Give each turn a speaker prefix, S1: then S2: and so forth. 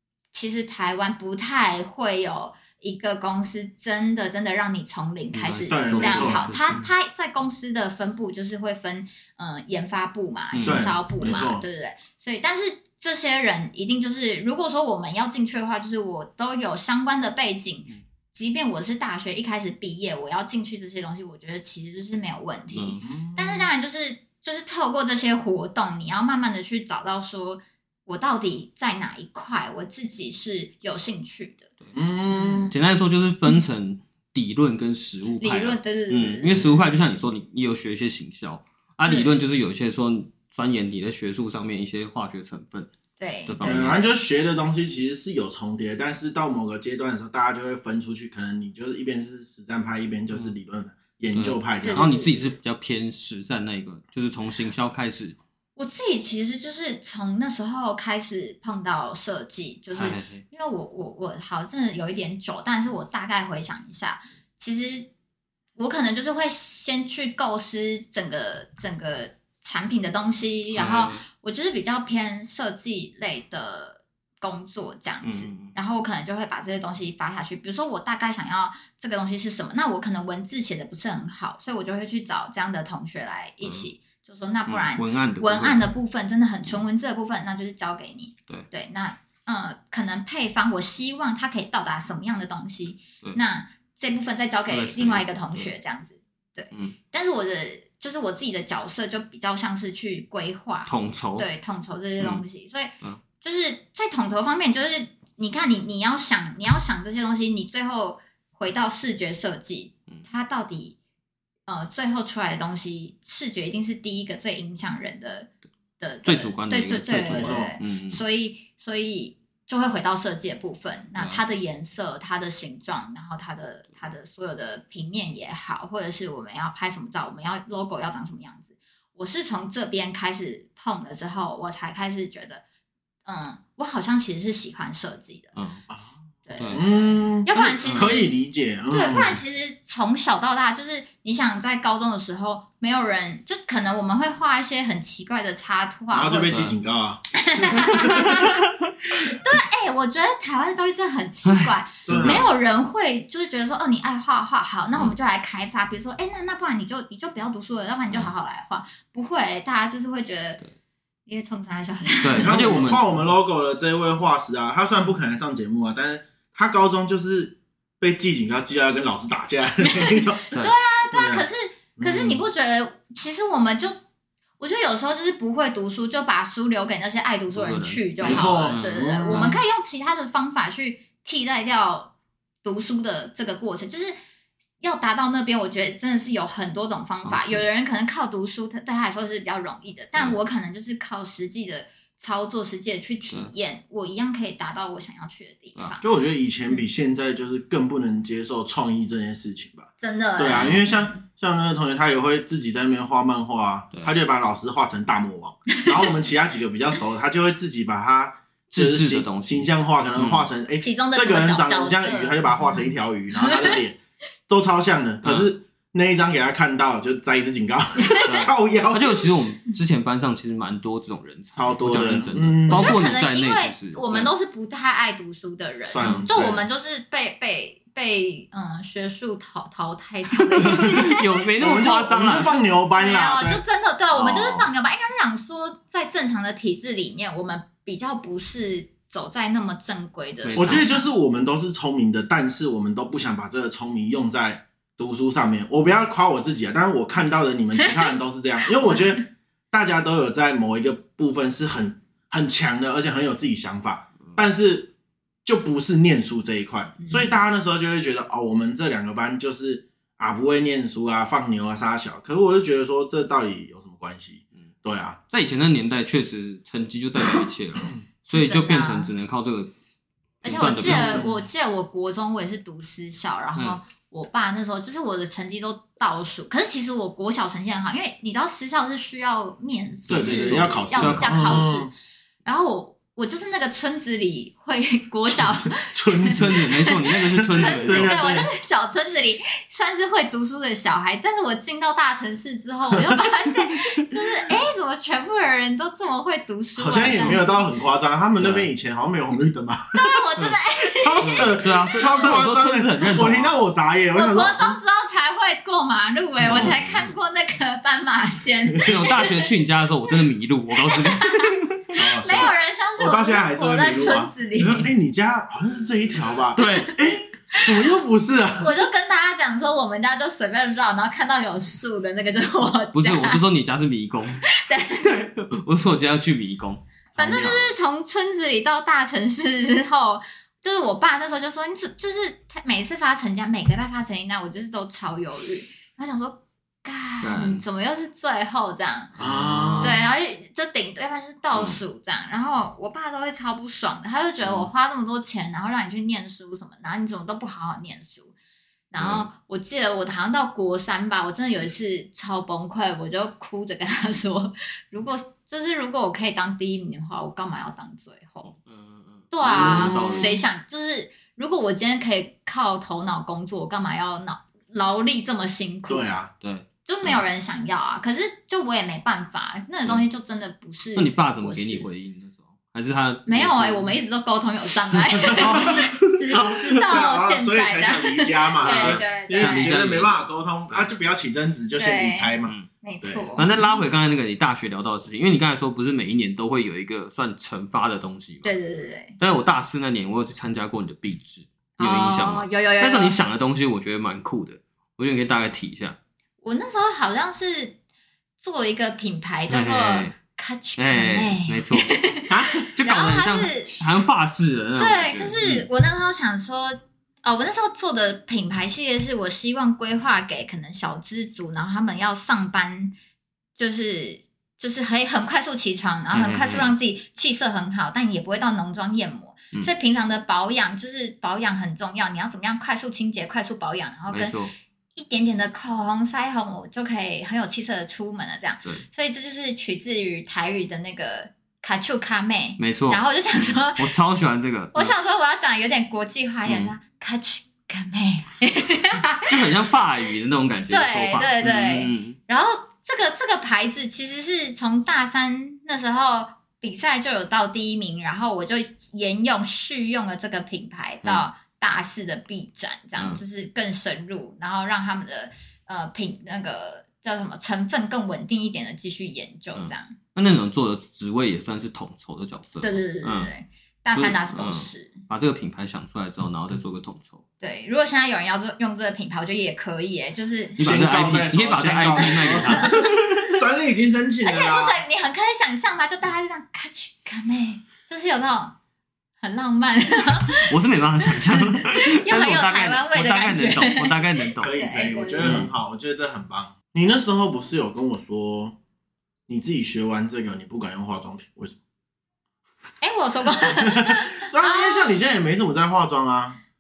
S1: 其实台湾不太会有一个公司真的真的让你从零开始
S2: 嗯
S1: 这样
S2: 对
S1: 跑。他他在公司的分部就是会分呃研发部嘛、
S3: 嗯
S1: 行销部嘛，
S2: 对没错
S1: 对对对。所以但是。这些人一定就是，如果说我们要进去的话，就是我都有相关的背景，
S3: 嗯
S1: 即便我是大学一开始毕业，我要进去这些东西，我觉得其实就是没有问题。
S3: 嗯
S1: 但是当然就是就是透过这些活动，你要慢慢的去找到说，我到底在哪一块我自己是有兴趣的。
S2: 嗯，
S3: 简单来说就是分成理论跟实务
S1: 理
S3: 派啊。
S1: 论对对对对
S3: 嗯，因为实务派就像你说，你你有学一些行销啊，理论就是有一些说钻研你的学术上面一些化学成分。
S2: 对反正就是学的东西其实是有重叠，但是到某个阶段的时候，大家就会分出去，可能你就是一边是实战派，一边就是理论的研究派的。
S3: 然后你自己是比较偏实战那一个，就是从行销开始，
S1: 我自己其实就是从那时候开始碰到设计，就是因为我我我好真的有一点久，但是我大概回想一下，其实我可能就是会先去构思整个整个产品的东西，然后。我就是比较偏设计类的工作这样子，
S3: 嗯
S1: 然后我可能就会把这些东西发下去。比如说我大概想要这个东西是什么，那我可能文字写的不是很好，所以我就会去找这样的同学来一起，
S3: 嗯、
S1: 就说那不然
S3: 文案的
S1: 文案的部分真的很纯文字的部分，那就是交给你。
S3: 对
S1: 对，那呃，可能配方我希望它可以到达什么样的东西，那这部分再交给另外一个同学这样子。对，
S3: 嗯，
S1: 但是我的。就是我自己的角色就比较像是去规划、
S3: 统筹，
S1: 对统筹这些东西，
S3: 嗯、
S1: 所以
S3: 嗯
S1: 就是在统筹方面，就是你看你你要想你要想这些东西，你最后回到视觉设计，
S3: 嗯、
S1: 它到底呃最后出来的东西，视觉一定是第一个最影响人的的
S3: 最主观的
S1: 对最最对对对，
S3: 嗯，
S1: 所以所以。就会回到设计的部分，那它的颜色、它的形状，然后它的它的所有的平面也好，或者是我们要拍什么照，我们要 logo 要长什么样子，我是从这边开始碰了之后，我才开始觉得，嗯，我好像其实是喜欢设计的，
S3: 嗯，
S1: 对，
S2: 嗯，
S1: 要不然其实
S2: 可以理解，嗯、
S1: 对，不然其实从小到大，就是你想在高中的时候，没有人就可能我们会画一些很奇怪的插图啊，
S2: 然后就被记警告啊。
S1: 对，哎、欸，我觉得台湾的教育真的很奇怪，没有人会就是觉得说，哦，你爱画画，好，那我们就来开发，比如说，哎、欸，那那不然你就你就不要读书了，要不然你就好好来画，不会，大家就是会觉得，因为冲啥小的。
S2: 对，
S3: 而且我们
S2: 画我们 logo 的这一位画师啊，他虽然不可能上节目啊，但是他高中就是被记警告，记到要跟老师打架的那种。
S3: 对
S1: 对啊，
S2: 对啊
S1: 可是可是你不觉得，其实我们就。我觉得有时候就是不会读书，就把书留给那些爱读书的人去就好了。对对对，
S2: 嗯
S1: 我们可以用其他的方法去替代掉读书的这个过程，就是要达到那边。我觉得真的是有很多种方法。
S3: 哦
S1: 有的人可能靠读书，他对他来说是比较容易的，但我可能就是靠实际的操作，实际的去体验，我一样可以达到我想要去的地方。
S2: 就我觉得以前比现在就是更不能接受创意这件事情吧。
S1: 真的，
S2: 对啊，因为像像那个同学，他也会自己在那边画漫画啊，他就把老师画成大魔王，然后我们其他几个比较熟的，他就会自己把他就是
S3: 自制的
S2: 形
S3: 东西
S2: 形象化，可能画成哎，
S1: 其中的
S2: 这个人长得像鱼，他就把它画成一条鱼，然后他的脸都超像的，可是那一张给他看到，就再一次警告，靠腰
S3: 而。且其实我们之前班上其实蛮多这种人才，
S2: 超多的
S3: 我讲认真的，
S2: 嗯
S3: 包
S1: 我觉得可
S3: 括你在内，
S1: 能因为我们都是不太爱读书的人，
S2: 算了
S1: 就我们就是被被被嗯学术淘淘汰掉的一些。
S3: 有没那么
S2: 我们就
S3: 夸张啦
S2: 我们就？放牛班
S1: 没
S2: 啦，
S1: 有，就真的对，我们就是
S3: 哦
S1: 放牛班。应该是想说，在正常的体制里面，我们比较不是走在那么正规的。
S2: 我觉得就是我们都是聪明的，但是我们都不想把这个聪明用在读书上面。我不要夸我自己啊，但是我看到的你们其他人都是这样，因为我觉得大家都有在某一个部分是很很强的，而且很有自己想法，但是就不是念书这一块，
S1: 嗯
S2: 所以大家那时候就会觉得哦，我们这两个班就是啊不会念书啊，放牛啊，杀小。可是我就觉得说，这到底有什么关系？对啊，
S3: 在以前的年代，确实成绩就代表一切了，所以就变成只能靠这个。
S1: 而且我记得，我记得我国中我也是读私校，然后
S3: 嗯
S1: 我爸那时候就是我的成绩都倒数，可是其实我国小成绩很好，因为你知道私校是需要面试，
S2: 对对对要考试
S1: 要
S3: 要考
S1: 考试
S2: 嗯，
S1: 然后我我就是那个村子里会国小
S2: 村子
S3: 村子没错，你那个是村子，
S1: 村子，
S2: 对对
S1: 对我那个小村子里算是会读书的小孩，但是我进到大城市之后，我就发现，就是哎，诶怎么全部的人都这么会读书、啊？
S2: 好像也没有到很夸张，他们那边以前好像没有红绿灯吧？
S1: 对，我真的哎，
S2: 超扯，
S3: 对啊，
S2: 超
S3: 所以我说
S2: 夸
S3: 村子很认
S2: 张。
S3: 同啊。
S2: 我听到我傻眼，我
S1: 国中之后才会过马路哎、我才看过那个斑马线，
S3: 对我大学去你家的时候，我真的迷路，我告诉你。
S1: 没有人相信
S2: 我到现在还是
S1: 在
S2: 迷路啊。
S1: 村子
S2: 你说，
S1: 里。
S2: 哎，你家好像是这一条吧？
S3: 对，
S2: 哎，怎么又不是啊？
S1: 我就跟大家讲说，我们家就随便绕，然后看到有树的那个就是我家。
S3: 不是，我就说你家是迷宫。
S1: 对
S3: 对，我说我今天要去迷宫。
S1: 反正就是从村子里到大城市之后，就是我爸那时候就说，你只就是他每次发成绩，每个礼拜发成绩单，我就是都超犹豫，然后想说，干
S3: 干
S1: 怎么又是最后这样？
S2: 啊，
S1: 对，然后就顶对方就是倒数这样，然后我爸都会超不爽的，他就觉得我花这么多钱，然后让你去念书什么，然后你怎么都不好好念书。然后我记得我好像到国三吧，我真的有一次超崩溃，我就哭着跟他说，如果就是如果我可以当第一名的话，我干嘛要当最后？
S3: 嗯嗯嗯。
S1: 对啊
S3: 嗯，
S1: 谁想就是如果我今天可以靠头脑工作，我干嘛要脑劳力这么辛苦？
S2: 对啊，
S3: 对，
S1: 就没有人想要啊。可是就我也没办法，那个东西就真的不是。
S3: 那你爸怎么给你回应那时候？还是他
S1: 没有哎、我们一直都沟通有障碍，直直到
S2: 啊
S1: 现
S2: 所以才
S1: 在的。
S2: 想离家嘛，
S1: 对
S2: 不
S1: 对
S2: 因为
S1: 对，
S2: 你觉得没办法沟通啊，就不要起争执，就先离开嘛。
S3: 嗯，
S1: 没错。
S3: 反正拉回刚才那个你大学聊到的事情，因为你刚才说不是每一年都会有一个算惩罚的东西嘛？
S1: 对对对对，
S3: 但是我大四那年我有去参加过你的毕制，你有印象吗？
S1: 哦有有有有。
S3: 但是你想的东西，我觉得蛮酷的，我觉得你可以大概提一下。
S1: 我那时候好像是做一个品牌叫做
S3: 哎
S1: Catch
S3: 哎、
S1: Connect，
S3: 没错。啊，就搞得很像
S1: 然后它是
S3: 好像法式的那种感对，
S1: 就是我那时候想说，哦，我那时候做的品牌系列是我希望规划给可能小资族，然后他们要上班，就是就是可以很快速起床，然后很快速让自己气色很好，但也不会到浓妆艳抹。
S3: 嗯。
S1: 所以平常的保养就是保养很重要，你要怎么样快速清洁、快速保养，然后跟一点点的口红、腮红，我就可以很有气色的出门了。这样，
S3: 对，
S1: 所以这就是取自于台语的那个卡丘卡妹。
S3: 没错。
S1: 然后我就想说。
S3: 我超喜欢这个，
S1: 我想说我要讲有点国际化一点，
S3: 嗯
S1: 像 catch 个妹，
S3: 就很像法语的那种感觉。
S1: 对对对
S3: 嗯
S1: 然后这个这个牌子其实是从大三那时候比赛就有到第一名，然后我就沿用续用了这个品牌到大四的毕展，这样、
S3: 嗯
S1: 就是更深入，然后让他们的呃品那个叫什么成分更稳定一点的继续研究这样。嗯、
S3: 那那种做的职位也算是统筹的角色。
S1: 对对对对对，嗯、大三大四都是、嗯、
S3: 把这个品牌想出来之后，然后再做个统筹。
S1: 对，如果现在有人要这用这个品牌，我觉得也可以哎，就是
S3: 你把这 IP，你可以把这 IP 卖给他
S2: 专利已经申请了。
S1: 而且不准你很可以想象嘛，就大家就这样咔哧咔妹，就是有这种很浪漫。
S3: 我是没办法想象，又
S1: 很有台湾味的感觉。
S3: 我大概能懂，我大概能懂。
S2: 可以可以，我觉得很好，我觉得这很棒。你那时候不是有跟我说，你自己学完这个，你不敢用化妆品，为什么？
S1: 哎，我有
S2: 说过。因为像你现在也没怎么在化妆啊。